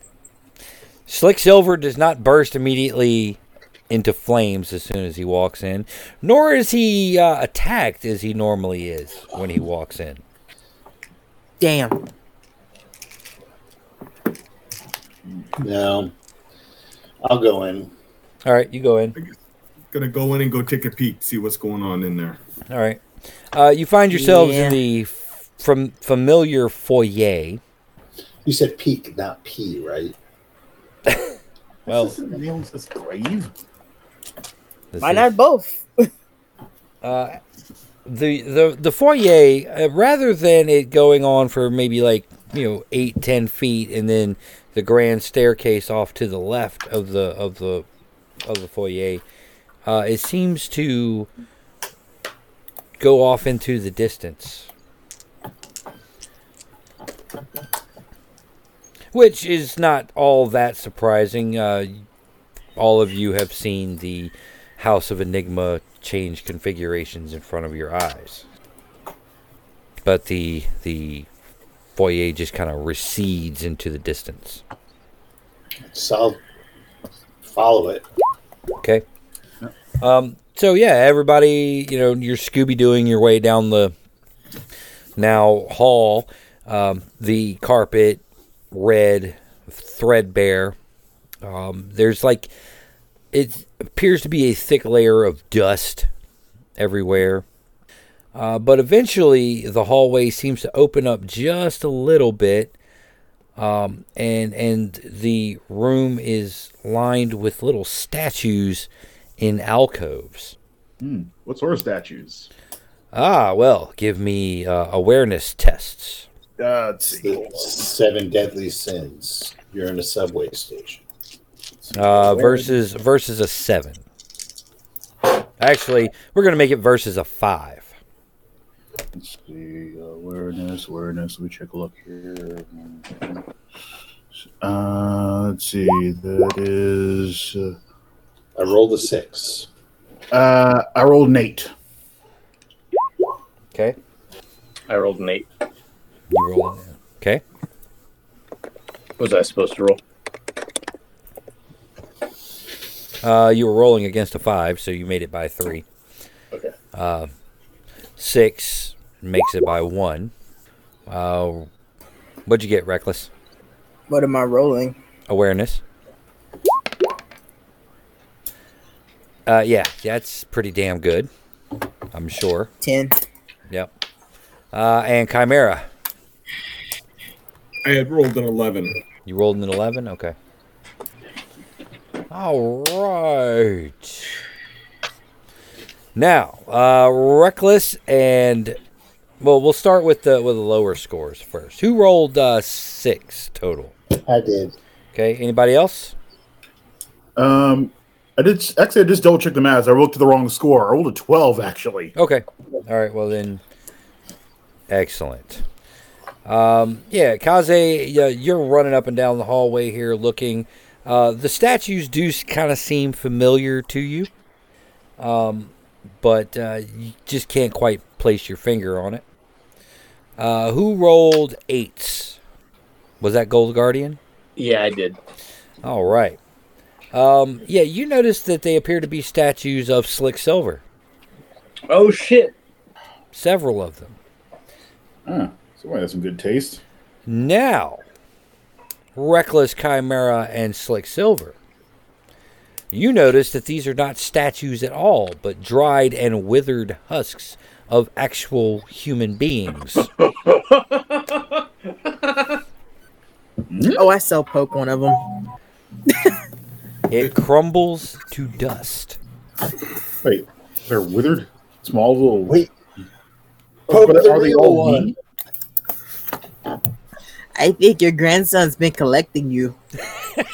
Slick Silver does not burst immediately into flames as soon as he walks in, nor is he uh, attacked as he normally is when he walks in. Damn. No. I'll go in. All right, you go in. Gonna go in and go take a peek, see what's going on in there. All right. Uh, you find yourselves Yeah. in the f- from familiar foyer. You said peek, not pee, right? Well, This is Neil's grave. this Why is- not both? Uh, the the the foyer, uh, rather than it going on for maybe like you know eight ten feet, and then the grand staircase off to the left of the of the of the foyer, uh, it seems to go off into the distance, which is not all that surprising. Uh, all of you have seen the House of Enigma change configurations in front of your eyes. But the the foyer just kind of recedes into the distance. So I'll follow it. Okay. Um, so yeah, everybody, you know, you're Scooby Dooing your way down the now hall. Um, the carpet red, threadbare. Um, there's like it appears to be a thick layer of dust everywhere. Uh, but eventually, the hallway seems to open up just a little bit, um, and and the room is lined with little statues in alcoves. What sort of statues? Ah, well, give me uh, awareness tests. Uh, let's see. The seven deadly sins. You're in a subway station. Uh, versus versus a seven. Actually, we're gonna make it versus a five. Let's see. Awareness, awareness. Let me check a look here. Uh, let's see. That is. I rolled a six. Uh, I rolled an eight. Okay. I rolled an eight. You roll. Okay. What was I supposed to roll? Uh, you were rolling against a five, so you made it by three. Okay. Uh, six makes it by one. Uh, what'd you get, Reckless? What am I rolling? Awareness. Uh, yeah, that's pretty damn good. I'm sure. Ten. Yep. Uh, and Chimera, I had rolled an 11. you rolled an eleven. Okay. All right. Now, uh, reckless and well, we'll start with the with the lower scores first. Who rolled uh, six total? I did. Okay. Anybody else? Um, I did actually. I just double checked the math. I rolled to the wrong score. I rolled a twelve actually. Okay. All right. Well then, excellent. Um, yeah, Kaze, yeah, you're running up and down the hallway here looking. Uh, the statues do kind of seem familiar to you, um, but uh, you just can't quite place your finger on it. Uh, who rolled eights? Was that Gold Guardian? Yeah, I did. All right. Um, yeah, you noticed that they appear to be statues of Slick Silver, Oh shit! several of them. Huh. Somebody has some good taste. Now, Reckless Chimera and Slick Silver. You notice that these are not statues at all, but dried and withered husks of actual human beings. Oh, I sell poke one of them. It crumbles to dust. Wait, they're withered, small little. Oh, Wait. but Poke the are they real all one. meat? I think your grandson's been collecting you.